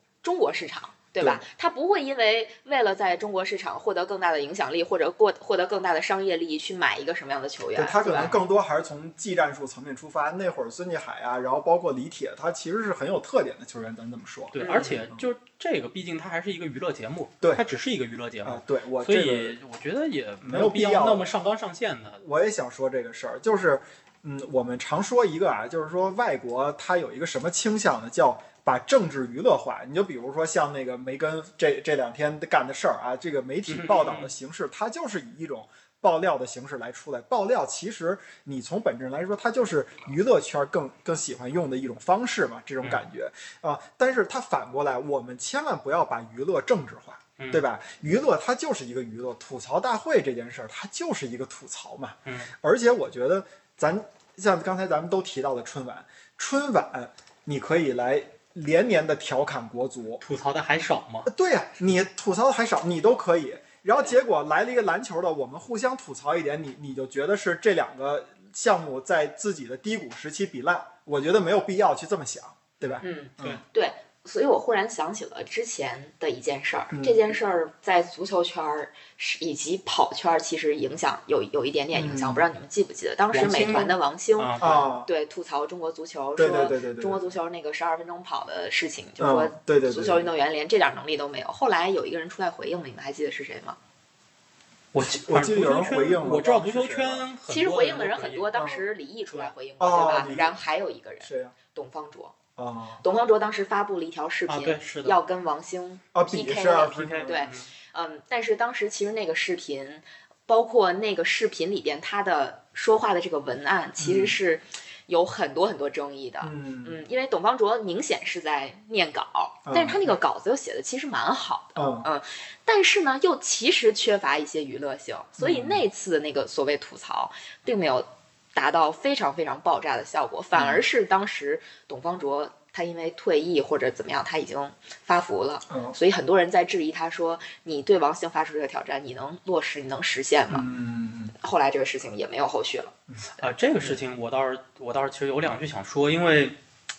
中国市场。对吧？他不会因为为了在中国市场获得更大的影响力，或者获获得更大的商业利益，去买一个什么样的球员？对他可对吧啊能更多还是从技战术层面出发。那会儿孙继海啊，然后包括李铁，他其实是很有特点的球员，咱这么说。对，嗯而且就这个，毕竟它还是一个娱乐节目，对它只是一个娱乐节目，啊，对我所这个以我觉得也没没有有必必要要那么上纲上线的。我也想说这个事儿，就是，嗯，我们常说一个啊，就是说外国它有一个什么倾向呢？叫把政治娱乐化。你就比如说像那个梅根这这两天干的事儿啊，这个媒体报道的形式，它就是以一种爆料的形式来出来。爆料其实你从本质上来说，它就是娱乐圈更更喜欢用的一种方式嘛，这种感觉啊、但是它反过来，我们千万不要把娱乐政治化。嗯对吧？娱乐它就是一个娱乐，吐槽大会这件事儿它就是一个吐槽嘛。嗯，而且我觉得咱像刚才咱们都提到的春晚，春晚你可以来连年的调侃国足，吐槽的还少吗？呃对呀、你吐槽的还少，你都可以。然后结果来了一个篮球的，我们互相吐槽一点，你你就觉得是这两个项目在自己的低谷时期比烂，我觉得没有必要去这么想，对吧？嗯，对对，所以我忽然想起了之前的一件事儿，嗯这件事儿在足球圈儿是以及跑圈儿其实影响有有一点点影响，嗯不知道你们记不记得，当时王兴美团的王兴。啊，啊，对，吐槽中国足球，对对对对对说对嗯中国足球那个十二分钟跑的事情，就说嗯，对对足对球运对，动员连这点能力都没有。后来有一个人出来回应了，你们还记得是谁吗？我记我反记正得有人足球圈回应了我知道吧足球是圈谁很其实多回人应的都人回很应多，当嗯时李毅出来回应哦过，对吧李毅？然后还有一个人，谁呀？董方卓。啊董方卓当时发布了一条视频，啊对是的要跟王兴啊，比 PK 是二分 PK 钟对嗯，但是当时其实那个视频，包括那个视频里边他的说话的这个文案，其实是有很多很多争议的。嗯嗯，因为董方卓明显是在念稿，但是他那个稿子又写的其实蛮好的，嗯但是呢，又其实缺乏一些娱乐性，所以嗯那次的那个所谓吐槽，并没有达到非常非常爆炸的效果，嗯反而是当时董方卓他因为退役或者怎么样，他已经发福了，嗯所以很多人在质疑他说：“你对王兴发出这个挑战，你能落实，你能实现吗嗯，？”后来这个事情也没有后续了。啊，这个事情我倒是我倒是其实有两句想说，因为，